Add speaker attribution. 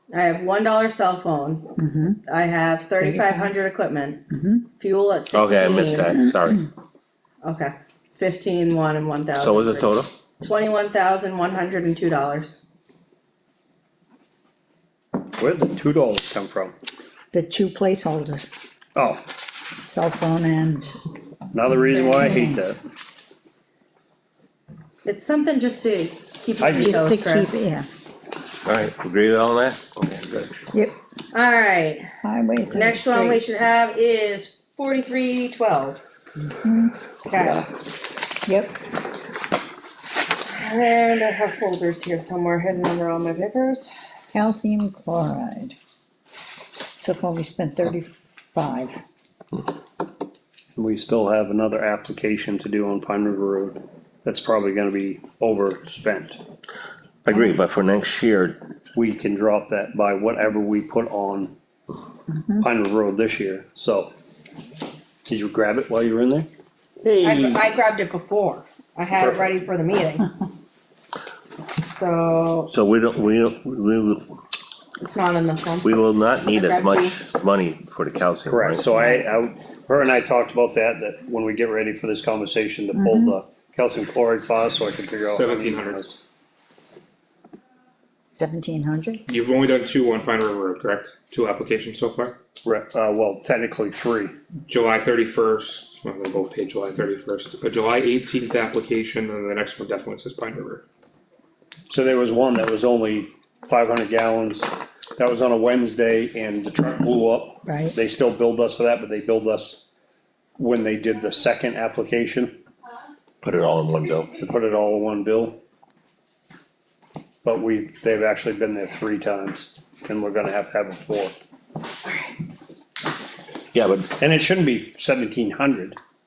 Speaker 1: I have one dollar cell phone. I have thirty-five hundred equipment. Fuel at sixteen.
Speaker 2: okay, I missed that, sorry.
Speaker 1: Okay, fifteen, one and one thousand.
Speaker 2: So what's the total?
Speaker 1: Twenty-one thousand, one hundred and two dollars.
Speaker 3: Where'd the two dollars come from?
Speaker 4: the two placeholders,
Speaker 3: Oh,
Speaker 4: cell phone and,
Speaker 3: another reason why I hate that.
Speaker 1: It's something just to keep.
Speaker 3: I
Speaker 1: it
Speaker 3: just-
Speaker 4: just to
Speaker 1: detailed, Chris.
Speaker 4: keep, yeah,
Speaker 2: Alright, agree with all that? Okay, good.
Speaker 4: yep,
Speaker 1: Alright,
Speaker 4: highways and
Speaker 1: next one we should
Speaker 4: streets.
Speaker 1: have is forty-three, twelve. Okay,
Speaker 4: Yep,
Speaker 1: and I have folders here somewhere hidden under all my papers.
Speaker 4: calcium chloride. So far, we spent thirty-five,
Speaker 3: We still have another application to do on Pine River Road. That's probably gonna be overspent.
Speaker 2: I agree, but for next year,
Speaker 3: We can drop that by whatever we put on Pine River Road this year, so. Did you grab it while you were in there?
Speaker 1: I,
Speaker 2: Hmm.
Speaker 3: Hey,
Speaker 1: I grabbed it before, I had it ready for the meeting. So,
Speaker 2: so we don't, we don't, we will,
Speaker 1: it's not in this one,
Speaker 2: we will not need as much money for the calcium, right?
Speaker 3: correct, so I, I, her and I talked about that, that when we get ready for this conversation to pull the calcium chloride file, so I can figure out. how many-
Speaker 5: 1700.
Speaker 4: seventeen hundred,
Speaker 5: You've only done two on Pine River Road, correct? Two applications so far?
Speaker 3: Re- uh, well, technically three.
Speaker 5: July thirty-first, well, they both paid July thirty-first, a July eighteenth application, and the next one definitely says Pine River.
Speaker 3: So there was one that was only five hundred gallons, that was on a Wednesday and the truck blew up.
Speaker 4: Right.
Speaker 3: They still billed us for that, but they billed us when they did the second application,
Speaker 2: Put it all in one bill.
Speaker 3: they put it all in one bill. But we, they've actually been there three times and we're gonna have to have a fourth.
Speaker 2: Yeah, but,
Speaker 3: And it shouldn't be seventeen hundred,